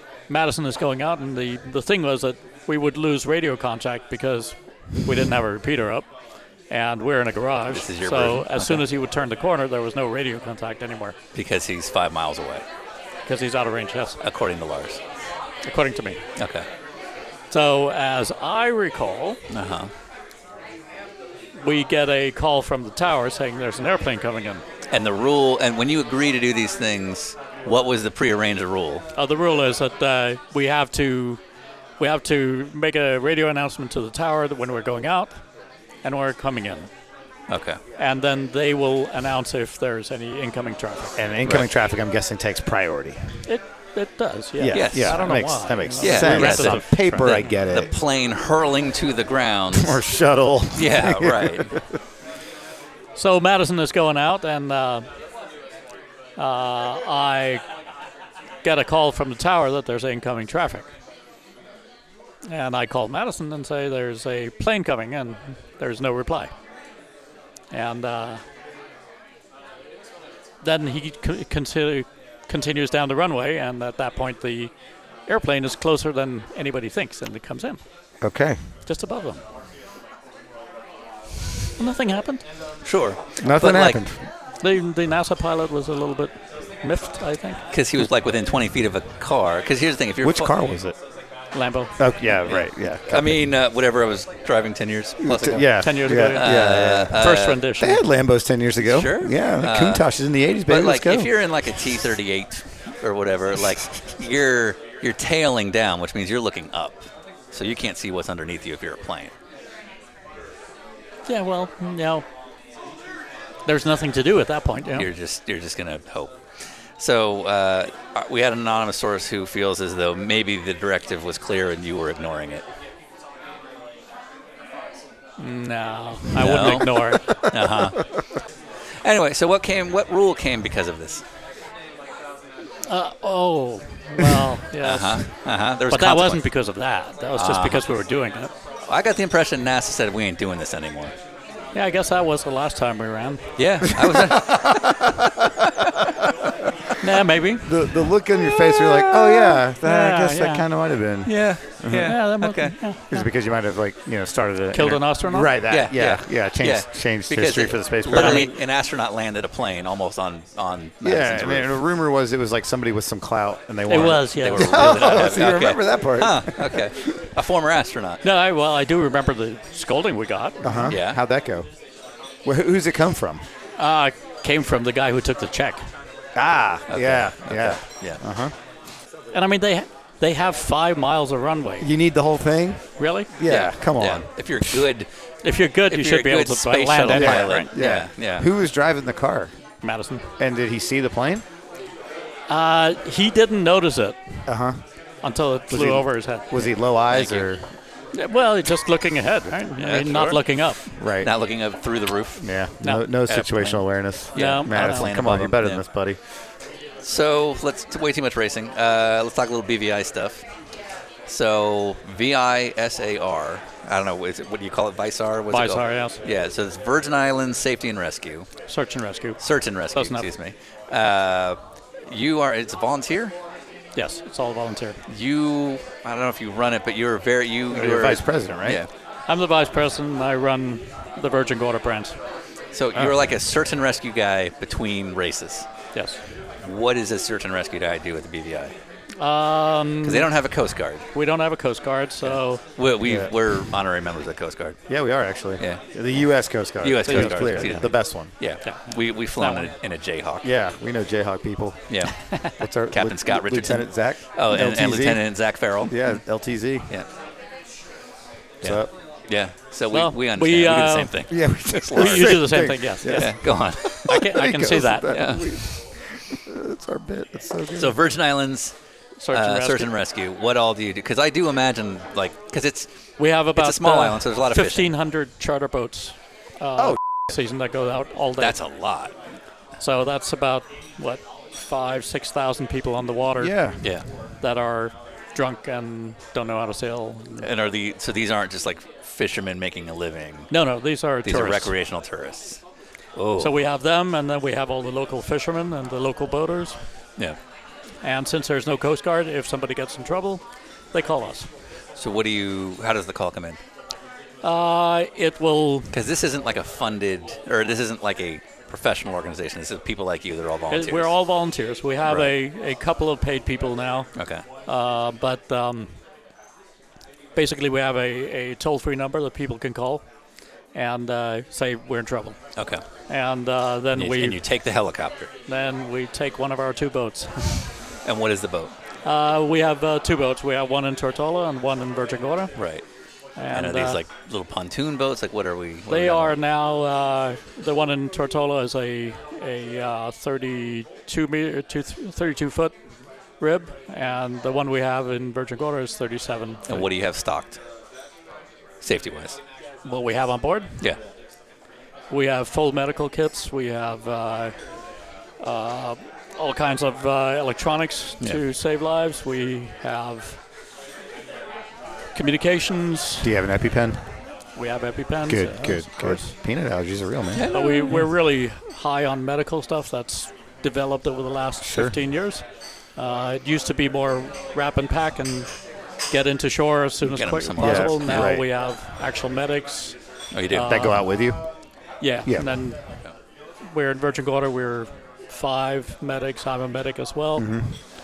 Madison is going out, and the, the thing was that we would lose radio contact because we didn't have a repeater up, and we're in a garage. This is your so version. as soon as he would turn the corner, there was no radio contact anymore Because he's five miles away, because he's out of range. Yes, according to Lars. according to me. Okay. So as I recall, Uh huh. we get a call from the tower saying there's an airplane coming in. And the rule, and when you agree to do these things, what was the prearranged rule? Uh, the rule is that uh, we have to we have to make a radio announcement to the tower that when we're going out and we're coming in, Okay. and then they will announce if there's any incoming traffic. And incoming Right. traffic, I'm guessing, takes priority. It it does, yeah. Yeah, Yes. yeah, I don't that know makes, why. That makes Yeah, sense. yes, on it's paper, the, I get The it. plane hurling to the ground. or shuttle. yeah, right. So Madison is going out, and uh, uh, I get a call from the tower that there's incoming traffic. And I call Madison and say there's a plane coming, and there's no reply. And uh, then he c- consider, continues down the runway, and at that point the airplane is closer than anybody thinks, and it comes in Okay. just above them. Nothing happened. Sure. Nothing but like, happened. The, the NASA pilot was a little bit miffed, I think. Because he was like within 20 feet of a car. Because here's the thing: if you're Which fu- car was it? Lambo. Oh, yeah, right. Yeah. I mean, uh, whatever I was driving 10 years plus ago. yeah. 10 years yeah, ago, Yeah, yeah. yeah. First rendition. They had Lambos 10 years ago. Uh, Sure. Yeah. Uh, Countach is in the 80s, baby. But Let's like, go. if you're in like a T38 or whatever, like you're you're tailing down, which means you're looking up, so you can't see what's underneath you if you're a plane. Yeah, well, you know, there's nothing to do at that point. You know? You're just you're just gonna hope. So uh, we had an anonymous source who feels as though maybe the directive was clear and you were ignoring it. No, I No. wouldn't ignore it. Anyway, so what came? What rule came because of this? Oh, well, yes. Uh huh. There was But that consequence. wasn't because of that. That was just because we were doing it. I got the impression NASA said we ain't doing this anymore. Yeah, I guess that was the last time we ran. Yeah, I was. Nah, maybe. the, the look on your face, you're like, oh, yeah, that, I Yeah, guess yeah. that kind of might have been. yeah, Yeah, that might- yeah. It's because you might have, like, you know, started a. Killed an astronaut? Right, that. Yeah, Yeah, yeah, yeah. changed, yeah. changed Because history it- for the space program. Literally, an astronaut landed a plane almost on on. Yeah, Madison's and roof. the rumor was it was like somebody with some clout, and they It wanted Oh, was, yeah. They were really not so you happy. remember that part. Huh, okay. A former astronaut. No, I, well, I do remember the scolding we got. uh Huh? Yeah. How'd that go? Wh- who's it come from? Uh, came from the guy who took the check. Ah, yeah, yeah. Yeah. And I mean, they they have five miles of runway. You need the whole thing? Really? Yeah, Yeah. come on. Yeah. If you're good, If you're good, if you you're should be a good able to space land shuttle anywhere, pilot, right? Yeah, yeah. Who was driving the car? Madison. And did he see the plane? Uh, he didn't notice it Uh huh. until it flew he- over his head. Was he low eyes Uh-huh. Thank you. or? Yeah, Well, just looking ahead, right? I mean, not sure. looking up. Right. not looking up through the roof. yeah. No. No, no, At a plane. situational awareness. Yeah. No, Madison, at a come plane above on, you're better him, than yeah. this, buddy. So let's way too much racing. Uh, let's talk a little BVI stuff. So V I S A R. I don't know. Is it, what do you call it? Visar. What's It Visar, called? yes. Yeah. So it's Virgin Islands Safety and Rescue, Uh, Search and rescue. Search and Rescue. Close enough. excuse me. Uh, you are. It's a volunteer. Yes, it's all volunteer. You. I don't know if you run it, but you're very. You. You're vice president, right? Yeah. I'm the vice president. I run the Virgin Gorda branch. So Oh. you're like a search and rescue guy between races. Yes. What does a search and rescue guy do at the BVI? Um, Because they don't have a Coast Guard. we don't have a Coast Guard, so We, we, Yeah. We're honorary members of the Coast Guard. Yeah, we are actually. Yeah. The U.S. Coast Guard. US to be Coast Guard, clear, excuse me. the best one. Yeah. Yeah. We, we flown That in, a- in a Jayhawk. Yeah, we know Jayhawk people. Yeah. What's our Captain Lie- Scott Richardson. Lieutenant Zach. Oh, and, and LTZ. Lieutenant Zach Farrell. Yeah, LTZ. Yeah. What's Yeah. up? Yeah. So we, Well, we we, understand. We, do the uh, same thing. Yeah, we just we you do the same thing. Yes. yes. Yeah, Go on. I can, I He can goes see with that. that. Yeah. That's our bit. That's so good. So Virgin Islands Search uh, and rescue. search and rescue. What all do you do? Because I do imagine, like, because it's We have about small uh, island, so there's a lot of fishing. 1,500 charter boats. Oh, Uh, season that go out all day. that's a lot. so that's about what five, six thousand people on the water. Yeah. Yeah. that are drunk and don't know how to sail. And are the so these aren't just like fishermen making a living? No, no, these are These tourists. are recreational tourists. Oh, so we have them, and then we have all the local fishermen and the local boaters. yeah. And since there's no coast guard, if somebody gets in trouble, they call us. So what do you? How does the call come in? Uh, it will. Because this isn't like a funded, or this isn't like a professional organization. This is people like you that are all volunteers. We're all volunteers. We have a, a couple of paid people now. okay. Uh, but um, basically, we have a, a toll free number that people can call and uh, say we're in trouble. Okay. And uh, then And you, we and you take the helicopter. then we take one of our two boats. And what is the boat? Uh, we have uh, two boats. We have one in Tortola and one in Virgin Gorda. Right. And, And, are these uh, like little pontoon boats? Like what are we? what they we on? are now. Uh, the one in Tortola is a a uh, 32 meter, two, 32 foot rib, and the one we have in Virgin Gorda is 37. And what do you have stocked? Safety wise. What we have on board? Yeah. We have full medical kits. We have uh, uh, all kinds of uh, electronics Yeah. to save lives. We have communications. Do you have an EpiPen? We have EpiPens. Good, uh, good, good. of course. Peanut allergies are real, man. But we, we're really high on medical stuff that's developed over the last 15 years. Uh, it used to be more wrap and pack and get into shore as soon as Get 'em quick as somewhere. Yeah, possible. now right. we have actual medics. Oh, you do. Uh, That go out with you? Yeah. Yeah. And then we're in Virgin Gorda. We're five medics. I'm a medic as well.